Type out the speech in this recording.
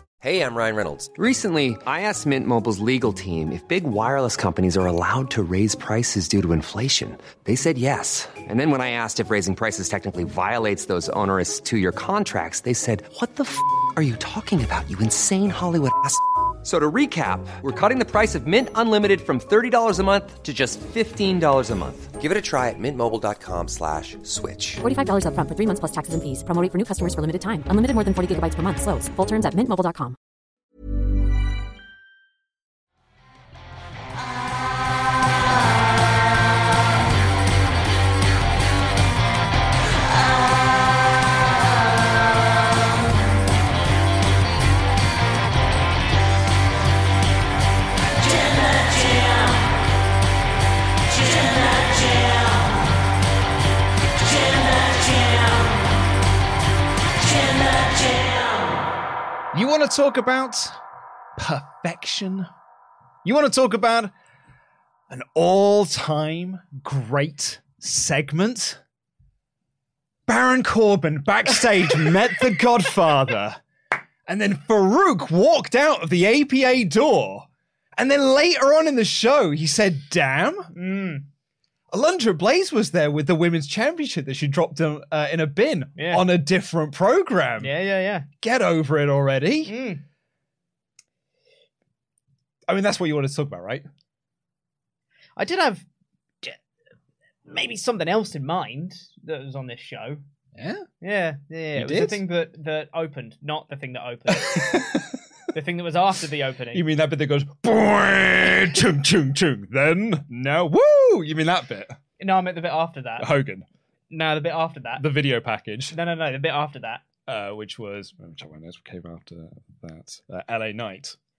Hey, I'm Ryan Reynolds. Recently, I asked Mint Mobile's legal team if big wireless companies are allowed to raise prices due to inflation. They said yes. And then when I asked if raising prices technically violates those onerous two year contracts, they said, What the f are you talking about, you insane Hollywood ass? So to recap, we're cutting the price of Mint Unlimited from $30 a month to just $15 a month. Give it a try at mintmobile.com slash switch. $45 upfront for three months plus taxes and fees. Promo for new customers for limited time. Unlimited more than 40 gigabytes per month. Slows. Full terms at mintmobile.com. want to talk about perfection? You want to talk about an all time great segment? Baron Corbin backstage met the Godfather, and then Faarooq walked out of the APA door. And then later on in the show, he said, Damn. Hmm, Alundra Blaze was there with the women's championship that she dropped uh, uh, in a bin Yeah. on a different program. Yeah, yeah, yeah. Get over it already. Mm. I mean, that's what you want to talk about, right? I did have maybe something else in mind that was on this show. Yeah. Yeah, yeah. You it was did? the thing that that opened, not the thing that opened. the thing that was after the opening. You mean that bit that goes "Boing, chung chung chung? Then now woo! You mean that bit? no, I meant the bit after that. Hogan, No, the bit after that. the video package, No, no, no, the bit after that. uh, which was which one else came after that? Uh, L.A. Knight,